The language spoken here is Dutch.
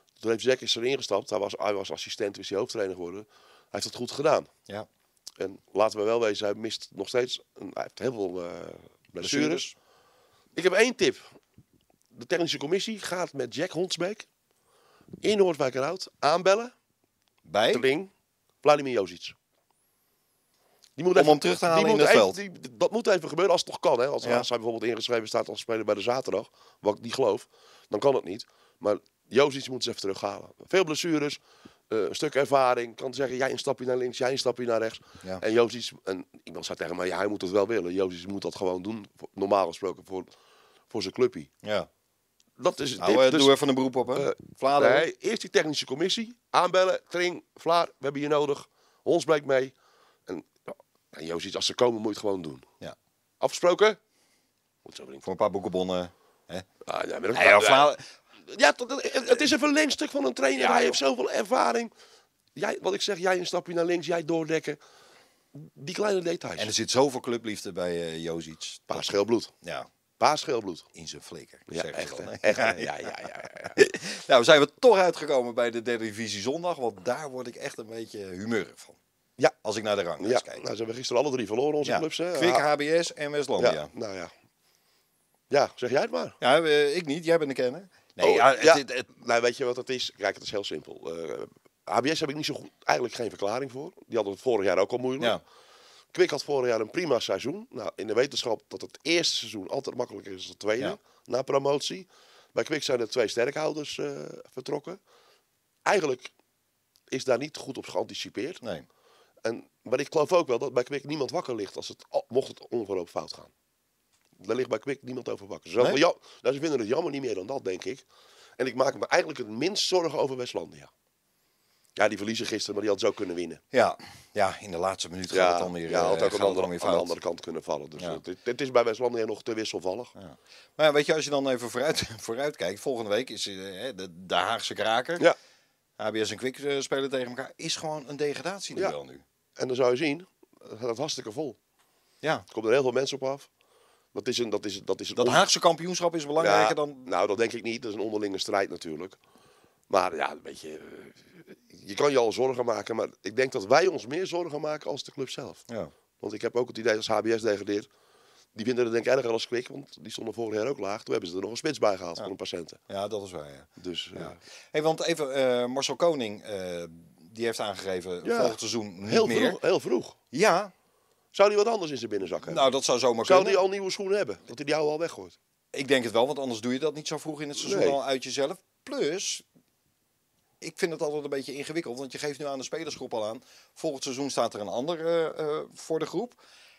Toen heeft Jack is erin gestapt. Hij was, hij was assistent, is hij hoofdtrainer geworden. Hij heeft het goed gedaan. ja. En laten we wel wezen, hij mist nog steeds. Een, hij heeft heel veel eh, blessures. Blessures. Ik heb één tip. De technische commissie gaat met Jack Hondsbeek in Noordwijk en Hout aanbellen. Bij? Tling, Vladimir Jozic. Die moet Om hem terug te halen die in moet het even- die- dat moet even gebeuren als het toch kan. Hè? Als, Ja. als hij bijvoorbeeld ingeschreven staat als speler bij de zaterdag, wat ik niet geloof, dan kan het niet. Maar Jozic moet ze even terughalen. Veel blessures, eh, een stuk ervaring. Kan zeggen, jij een stapje naar links, jij een stapje naar rechts. Ja. En Jozic, en iemand zei tegen mij, ja, hij moet het wel willen. Jozic moet dat gewoon doen, voor- normaal gesproken, voor, voor zijn clubje. Ja. Dat is het Nou, tip. eh, Dus- doe even een beroep op, hè? eh, Vlaanderen. Nee, eerst die technische commissie. Aanbellen, Kring, Vlaar, we hebben je nodig. Hons blijkt mee. En, ja, en Jozic, als ze komen, moet je het gewoon doen. Ja. Afgesproken? Moet zo denken. Voor een paar boekenbonnen. Hè? Ah, ja, maar dat- Nee, ja, Vla- ja, tot- het het is een verlengstuk van een trainer. Ja, hij joh. heeft zoveel ervaring. Jij, wat ik zeg, jij een stapje naar links, jij doordekken. Die kleine details. En dus- er zit zoveel clubliefde bij eh Jozic. Paars geel bloed. Ja, Paars geel bloed. in zijn flikker. Ja, zeggen ze echt. dan, hè? hè? echt hè? ja, ja, ja, ja. Nou, zijn we toch uitgekomen bij de derde divisie zondag. Want daar word ik echt een beetje humeurig van. Ja. Als ik naar de Ja, ranglijst nou, kijk. ze hebben gisteren alle drie verloren, onze Ja, clubs. Hè? Kwik, Ah, HBS en ja, Westlandia. Ja, nou ja. Ja, zeg jij het maar. eh, ik niet. Jij bent de kenner. Nee, Oh, ja, het- ja. het- het- Nou, weet je wat het is? Kijk, het is heel simpel. Eh, HBS heb ik niet zo goed, eigenlijk geen verklaring voor. Die hadden het vorig jaar ook al moeilijk. ja. Kwik had vorig jaar een prima seizoen. Nou, in de wetenschap dat het eerste seizoen altijd makkelijker is dan het tweede, Ja. na promotie. Bij Kwik zijn er twee sterkhouders eh, vertrokken. Eigenlijk is daar niet goed op geanticipeerd. Nee. En, maar ik geloof ook wel dat bij Kwik niemand wakker ligt als het, al- mocht het onverhoopt fout gaan. Daar ligt bij Kwik niemand over wakker. Ze, Nee? nee? nou, ze vinden het jammer niet meer dan dat, denk ik. En ik maak me eigenlijk het minst zorgen over Westlandia. Ja, die verliezen gisteren, maar die had zo kunnen winnen. Ja. ja, in de laatste minuut gaat het dan weer, ja, eh, had gaat ook het aan, dan de andere, weer aan fout. de andere kant kunnen vallen. Dus Ja. het, het is bij Westlandia nog te wisselvallig. Ja. Maar ja, weet je, als je dan even vooruit, vooruit kijkt. Volgende week is eh, hè, de, de Haagse kraker. Ja. HBS en Kwik eh, spelen tegen elkaar. Is gewoon een degradatieduel nu. En dan zou je zien, het gaat hartstikke vol. Ja. Er komen er heel veel mensen op af. Dat is een, dat is, dat is een Dat on- Haagse kampioenschap is belangrijker Ja, dan... Nou, dat denk ik niet. Dat is een onderlinge strijd natuurlijk. Maar ja, weet je, eh, je kan je al zorgen maken. Maar ik denk dat wij ons meer zorgen maken als de club zelf. Ja. Want ik heb ook het idee dat als HBS degradeert. Die vinden het denk ik erger als Kwik, want die stonden vorig jaar ook laag. Toen hebben ze er nog een spits bij gehaald van een patiënten. ja, dat is waar, ja. Dus eh, Ja. Hey, want even, eh, Marcel Koning, eh, die heeft aangegeven Ja. volgend seizoen niet heel, meer. vroeg, heel vroeg. Ja, Zou die wat anders in zijn binnenzak hebben? nou dat zou zomaar Zou kunnen. die al nieuwe schoenen hebben? Dat hij die oude al weggooit. Ik denk het wel, want anders doe je dat niet zo vroeg in het seizoen Nee. al uit jezelf. Plus, ik vind het altijd een beetje ingewikkeld, want je geeft nu aan de spelersgroep al aan. Volgend seizoen staat er een ander eh, eh, voor de groep.